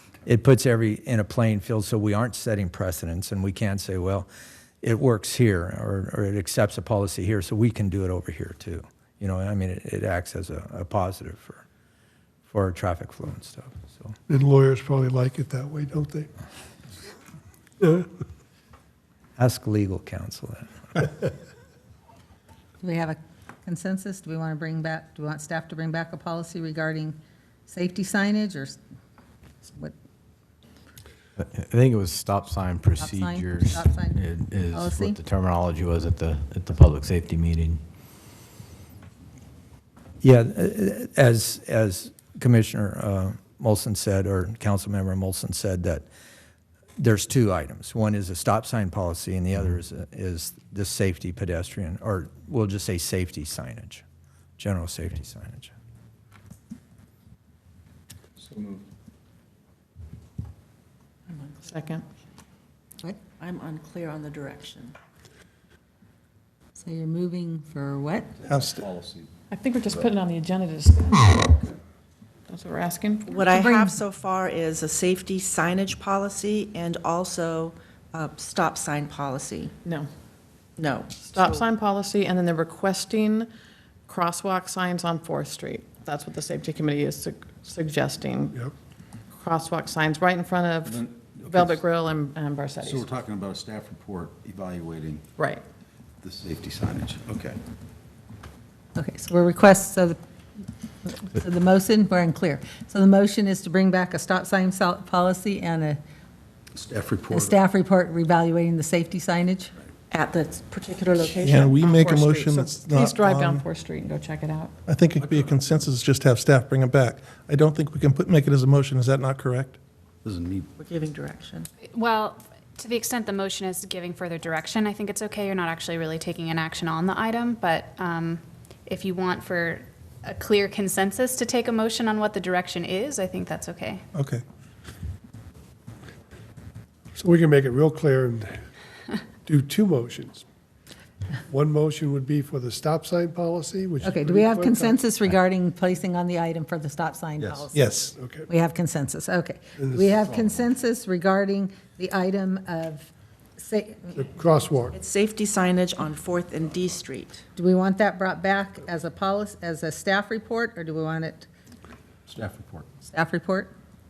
it puts every in a playing field so we aren't setting precedents and we can't say, well, it works here or, or it accepts a policy here, so we can do it over here too. You know, I mean, it, it acts as a, a positive for, for our traffic flow and stuff. So, And lawyers probably like it that way, don't they? ask legal counsel that. Do we have a consensus? Do we want to bring back, do we want staff to bring back a policy regarding safety signage or s- what? I think it was stop sign sign, procedures. stop sign Oh, i- Is policy. what the terminology was at the, at the public safety meeting. Yeah, uh, as, as Commissioner uh, Molson said, or Councilmember Molson said, that there's two items. One is a stop sign policy, and the other is, is the safety pedestrian, or we'll just say safety signage, general safety signage. Oh. Second. I'm unclear on the direction. So you're moving for what? Policy. I think we're just putting on the agenda to discuss. That's what we're asking for. What I bring- have so far is a safety signage policy and also a stop sign policy. No. No. Stop So- sign policy, and then they're requesting crosswalk signs on Fourth Street. That's what the safety committee is su- suggesting, Yep. crosswalk signs right in front of Then- okay, Velvet Grill and and Barsetti's. So we're talking about a staff report evaluating Right. the safety signage. Okay. Okay, so we're request, so the, so the motion, we're unclear. So the motion is to bring back a stop sign sol- policy and a- Staff a report. staff report reevaluating the safety signage? At the particular location. Can we on make a Fourth Street. motion So that's not Please drive down on- Fourth Street and go check it out. I think it could be a consensus, just have staff bring them back. I don't think we can put, make it as a motion, is that not correct? Doesn't need We're giving direction. Well, to the extent the motion is giving further direction, I think it's okay. You're not actually really taking an action on the item, but um, if you want for a clear consensus to take a motion on what the direction is, I think that's okay. Okay. So we can make it real clear and do two motions. One motion would be for the stop sign policy, which. is Okay, do pretty we have quick. consensus regarding placing on the item for the stop sign Yes. policy? Yes. Okay. We have consensus, okay. And this We is have consensus regarding the item of, sa- The crosswalk. It's safety signage on Fourth and D Street. do we want that brought back as a policy, as a staff report, or do we want it, staff report. staff report?